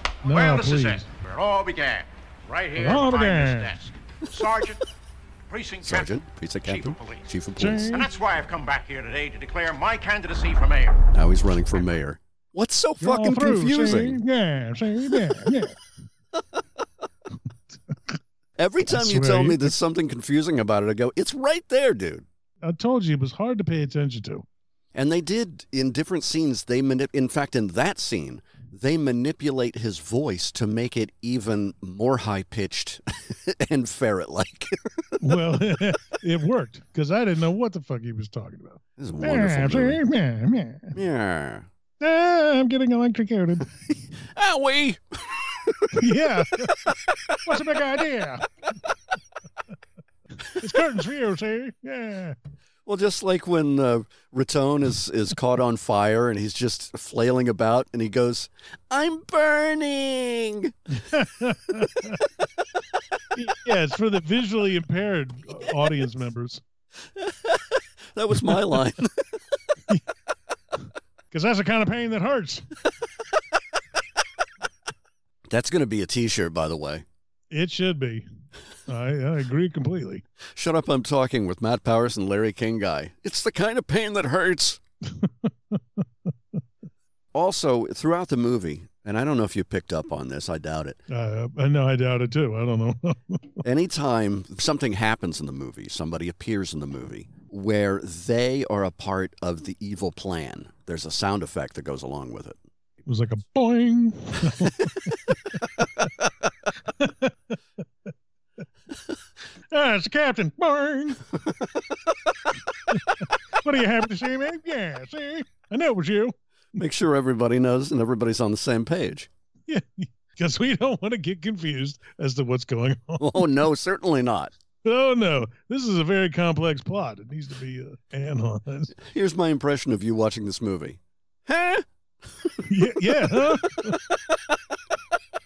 No, well, this please. is it, where it all began, right here It all behind began. this desk. Sergeant, precinct Sergeant, captain, precinct chief captain, of police. chief of police. And that's why I've come back here today to declare my candidacy for mayor. Now he's running for mayor. What's so You're all fucking through, confusing? see? Yeah, see? yeah, yeah. Every time you swear tell you- me there's something confusing about it, I go, it's right there, dude. I told you it was hard to pay attention to. And they did in different scenes. They manip- in fact, in that scene, they manipulate his voice to make it even more high pitched and ferret like. Well, it worked because I didn't know what the fuck he was talking about. this is a Yeah, wonderful. movie. see? yeah, yeah. Yeah. Ah, I'm getting electrocuted. Owie! yeah. What's a big idea? it's curtains for you, see? Yeah. Well, just like when uh, Ratone is, is caught on fire and he's just flailing about and he goes, I'm burning. Yeah, it's for the visually impaired audience members That was my line. because that's the kind of pain that hurts. That's going to be a t shirt, by the way. It should be. I, I agree completely. Shut up, I'm talking with Matt Powers and Larry King Guy. It's the kind of pain that hurts. also, throughout the movie, and I don't know if you picked up on this, I doubt it. Uh, I know I doubt it too. I don't know. Anytime something happens in the movie, somebody appears in the movie where they are a part of the evil plan, there's a sound effect that goes along with it. it was like a boing. ah, it's the captain. Boing. what are you happy to see me? Yeah, see? I know it was you. Make sure everybody knows and everybody's on the same page. Yeah. because we don't want to get confused as to what's going on. Oh, no, certainly not. Oh no, this is a very complex plot. It needs to be uh, analyzed. Here's my impression of you watching this movie. Huh? yeah, yeah huh?